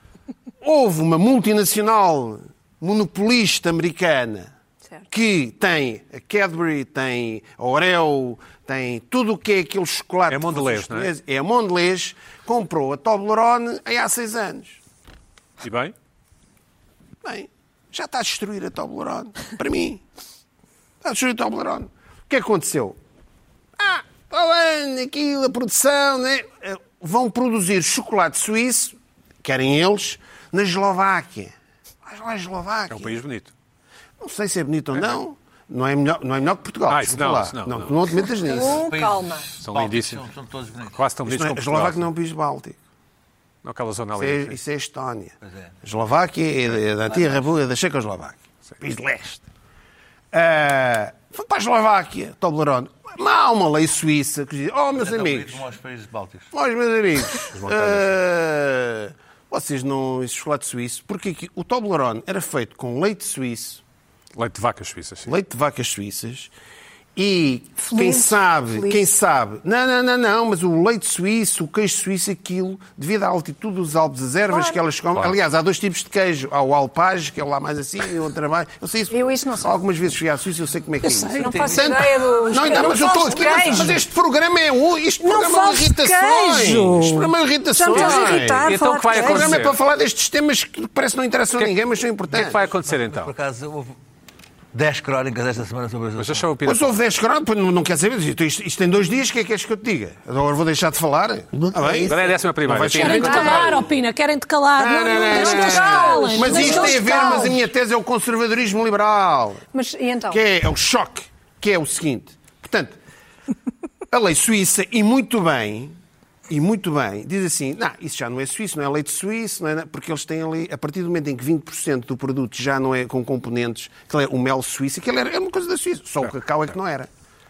Houve uma multinacional monopolista americana Certo. que tem a Cadbury, tem a Oreo, tem tudo o que é aquele chocolate. É que Mondelez, vocês não é? conhecem. É a Mondelez, comprou a Toblerone aí há seis anos. E bem? um Bem, já está a destruir a Toblerone. Para mim. Está a destruir a Toblerone. oh, O que é que aconteceu? Ah, está bem, aquilo, a produção, né? vão produzir chocolate suíço, querem eles, na Eslováquia. Vais lá à Eslováquia. É um país bonito. Não sei se é bonito ou não. Não é melhor, não é melhor que Portugal. Ah, isso desculpa não, lá. isso não, não. tu não te metas nisso. Um, calma. São Bálticos, lindíssimos. São, são todos bonitos. Quase tão Isto bonitos não é- como Eslováquia Portugal. não é um país báltico. Naquela zona Isso ali. é, sim. isso é Estónia. é. Eslováquia é da- da antiga República da Checoslováquia. é País de leste. Ah, Vou para a Eslováquia, Toblerone. Mas Há uma lei suíça que diz: Oh, meus É tão bonito amigos, como aos países bálticos. ó, meus amigos, ah, vocês não. Esse chocolate suíço, porque aqui, o Toblerone era feito com leite suíço, Leite de vacas suíças. sim. leite de vacas suíças. E quem Feliz, sabe, feliz. quem sabe, não, não, não, não, mas o leite suíço, o queijo suíço, aquilo, devido à altitude dos Alpes, as ervas Claro. que elas comem. Aliás, há dois tipos de queijo. Há o alpage, que é lá mais assim, e outro mais. Eu sei isso. Eu isso não sei. Algumas vezes fui à Suíça, eu sei como é que é isso. sei, não Portanto, faço ideia dos- Não, eu não, não mas eu faço estou aqui. Mas, queijo. mas este programa é o. Este Não programa é uma faço irritações. queijo. Este programa é irritações. Já me estás a irritar. Então, falar o que vai de Este programa é acontecer? para falar destes temas que parece que não interessam a ninguém, mas O são que é que importantes. vai acontecer Por então? acaso, houve 10 crónicas esta semana sobre as Mas deixa eu opinar. Mas houve 10 graus, não, não quer saber. Isto, isto, isto tem dois dias, o que é que queres que eu te diga? Agora vou deixar de falar? Está bem? Agora é a décima primeira. vai Sim, chegar Querem-te Henrique, calar, opina, querem-te calar. Não, não, não, não, deixa não, que não. te calem, Mas deixa isto que tem a te ver, calem. mas a minha tese é o conservadorismo liberal, Mas e então? que é, é o choque, que é o seguinte. Portanto, a lei suíça, e muito bem, e muito bem, diz assim, não, isso já não é suíço, não é leite suíço, não é, na-", porque eles têm ali, a partir do momento em que 20% do produto já não é com componentes, que é o mel suíço, aquilo era, era uma coisa da Suíça, só o cacau é que não era.